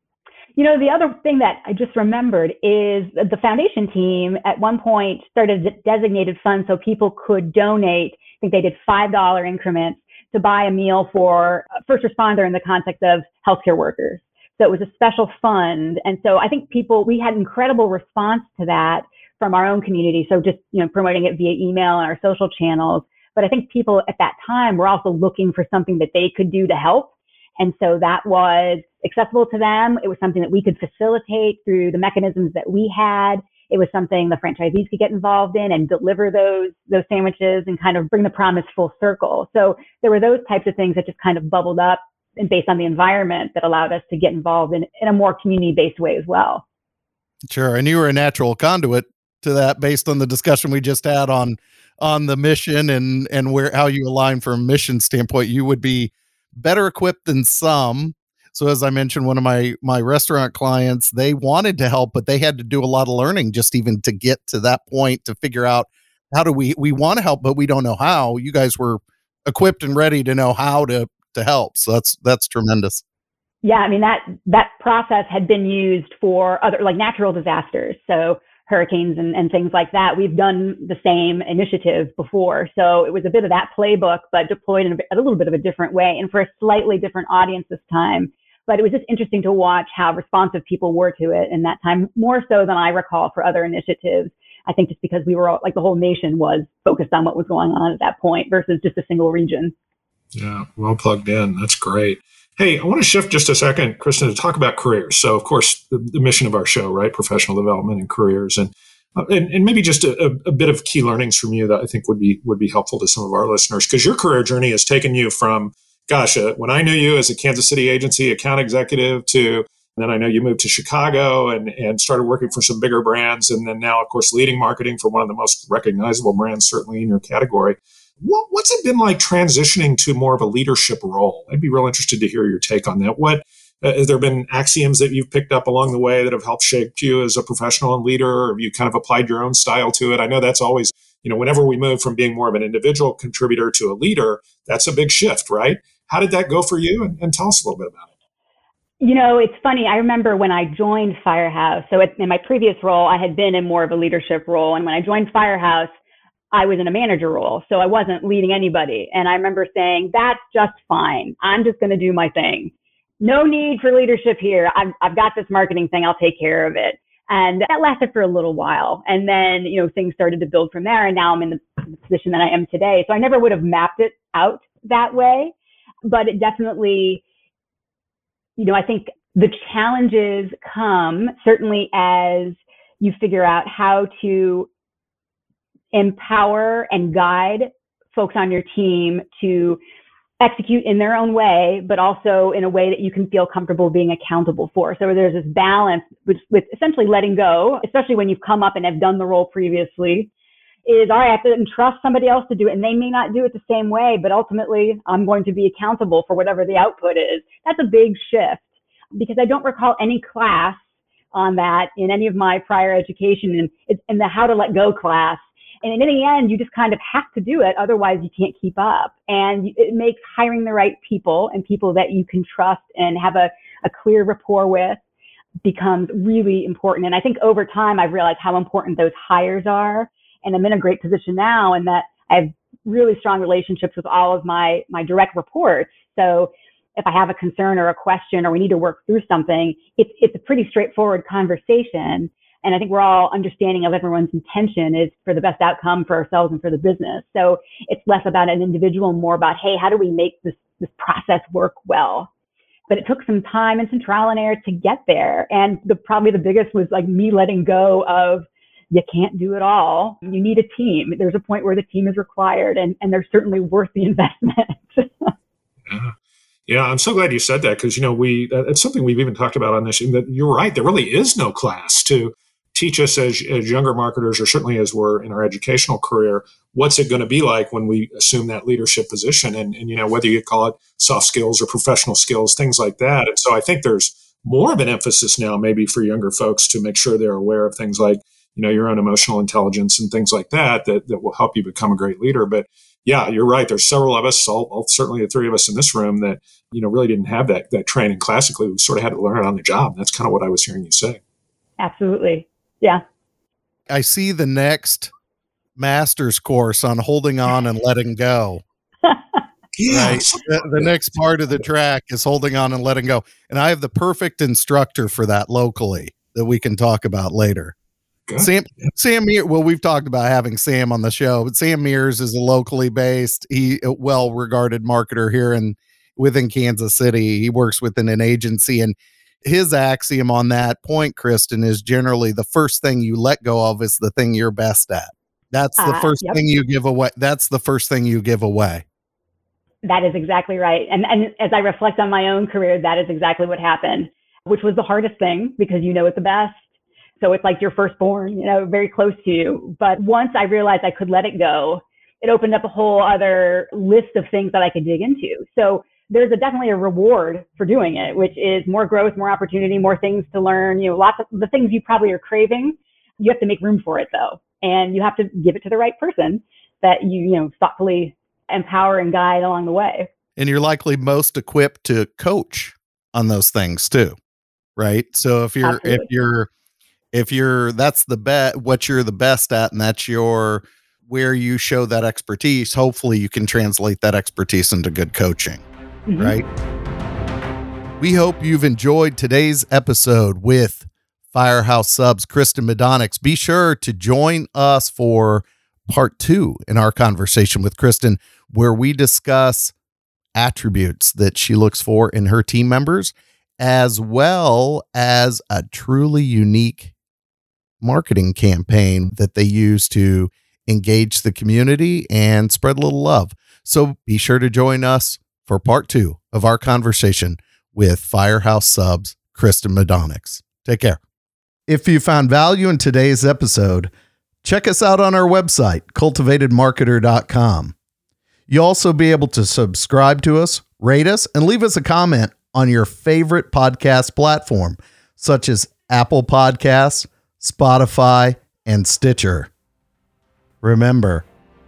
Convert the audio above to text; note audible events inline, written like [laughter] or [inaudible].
You know, the other thing that I just remembered is the foundation team at one point started a designated fund so people could donate. I think they did $5 increments to buy a meal for a first responder in the context of healthcare workers. So it was a special fund. And so I think people, we had incredible response to that from our own community. So just, you know, promoting it via email and our social channels. But I think people at that time were also looking for something that they could do to help. And so that was accessible to them. It was something that we could facilitate through the mechanisms that we had. It was something the franchisees could get involved in and deliver those those sandwiches and kind of bring the promise full circle. So there were those types of things that just kind of bubbled up and based on the environment that allowed us to get involved in, in a more community based way as well. Sure. And you were a natural conduit to that based on the discussion we just had on on the mission and and where how you align from a mission standpoint. You would be better equipped than some So as I mentioned, one of my my restaurant clients, they wanted to help, but they had to do a lot of learning just even to get to that point to figure out how do we we want to help, but we don't know how. You guys were equipped and ready to know how to to help. So that's that's tremendous. Yeah, I mean that that process had been used for other like natural disasters. So hurricanes and, and things like that. We've done the same initiative before. So it was a bit of that playbook, but deployed in a, a little bit of a different way and for a slightly different audience this time. But it was just interesting to watch how responsive people were to it in that time, more so than I recall for other initiatives. I think just because we were all, like the whole nation was focused on what was going on at that point versus just a single region. Yeah, well plugged in. That's great. Hey, I want to shift just a second, Kristen, to talk about careers. So, of course, the, the mission of our show, right? Professional development and careers, and uh, and, and, maybe just a, a, bit of key learnings from you that I think would be would be helpful to some of our listeners because your career journey has taken you from, gosh, uh, when I knew you as a Kansas City agency account executive to and then I know you moved to Chicago and, and started working for some bigger brands. And then now, of course, leading marketing for one of the most recognizable brands, certainly in your category. What, what's it been like transitioning to more of a leadership role? I'd be real interested to hear your take on that. What uh, has there been axioms that you've picked up along the way that have helped shape you as a professional and leader, have you kind of applied your own style to it? I know that's always, you know, whenever we move from being more of an individual contributor to a leader, that's a big shift, right? How did that go for you? And, and tell us a little bit about it. You know, it's funny. I remember when I joined Firehouse. So in my previous role, I had been in more of a leadership role. And when I joined Firehouse, I was in a manager role, so I wasn't leading anybody. And I remember saying, that's just fine. I'm just going to do my thing. No need for leadership here. I've, I've got this marketing thing. I'll take care of it. And that lasted for a little while. And then, you know, things started to build from there. And now I'm in the position that I am today. So I never would have mapped it out that way, but it definitely, you know, I think the challenges come certainly as you figure out how to empower and guide folks on your team to execute in their own way, but also in a way that you can feel comfortable being accountable for. So there's this balance with, with essentially letting go, especially when you've come up and have done the role previously, is all right, I have to entrust somebody else to do it and they may not do it the same way, but ultimately I'm going to be accountable for whatever the output is. That's a big shift because I don't recall any class on that in any of my prior education and in the how to let go class and in the end, you just kind of have to do it. Otherwise, you can't keep up. And it makes hiring the right people and people that you can trust and have a, a clear rapport with becomes really important. And I think over time, I've realized how important those hires are. And I'm in a great position now and that I have really strong relationships with all of my, my direct reports. So if I have a concern or a question or we need to work through something, it's, it's a pretty straightforward conversation. And I think we're all understanding of everyone's intention is for the best outcome for ourselves and for the business. So it's less about an individual, more about, hey, how do we make this, this process work well? But it took some time and some trial and error to get there. And the probably the biggest was like me letting go of you can't do it all. You need a team. There's a point where the team is required and, and they're certainly worth the [laughs] investment. yeah. Yeah, I'm so glad you said that because you know we it's something we've even talked about on this. That you're right, there really is no class to teach us as, as younger marketers, or certainly as we're in our educational career, what's it going to be like when we assume that leadership position? And, and, you know, whether you call it soft skills or professional skills, things like that. And so I think there's more of an emphasis now, maybe for younger folks to make sure they're aware of things like, you know, your own emotional intelligence and things like that, that, that will help you become a great leader. But yeah, you're right. There's several of us, all, all, certainly the three of us in this room that, you know, really didn't have that, that training classically. We sort of had to learn it on the job. That's kind of what I was hearing you say. Absolutely yeah. I see the next master's course on holding on and letting go. [laughs] yeah, right? the, the, next part of the track is holding on and letting go. And I have the perfect instructor for that locally that we can talk about later. Good. Sam Sam Mears, well, we've talked about having Sam on the show, but Sam Mears is a locally based, he well regarded marketer here in within Kansas City. He works within an agency and his axiom on that point, Kristen, is generally the first thing you let go of is the thing you're best at. That's the uh, first yep. thing you give away. That's the first thing you give away. That is exactly right. And and as I reflect on my own career, that is exactly what happened, which was the hardest thing because you know it the best. So it's like your firstborn, you know, very close to you. But once I realized I could let it go, it opened up a whole other list of things that I could dig into. So there's a, definitely a reward for doing it, which is more growth, more opportunity, more things to learn, you know, lots of the things you probably are craving. You have to make room for it though. And you have to give it to the right person that you, you know, thoughtfully empower and guide along the way. And you're likely most equipped to coach on those things too. Right. So if you're, Absolutely. if you're, if you're, that's the bet, what you're the best at, and that's your, where you show that expertise, hopefully you can translate that expertise into good coaching mm-hmm. right? We hope you've enjoyed today's episode with Firehouse Subs Kristen Medonics. Be sure to join us for part two in our conversation with Kristen, where we discuss attributes that she looks for in her team members, as well as a truly unique marketing campaign that they use to engage the community and spread a little love. So be sure to join us for part two of our conversation with Firehouse Subs, Kristen Medonics. Take care. If you found value in today's episode, check us out on our website, cultivatedmarketer.com. You'll also be able to subscribe to us, rate us, and leave us a comment on your favorite podcast platform, such as Apple Podcasts, Spotify, and Stitcher. Remember,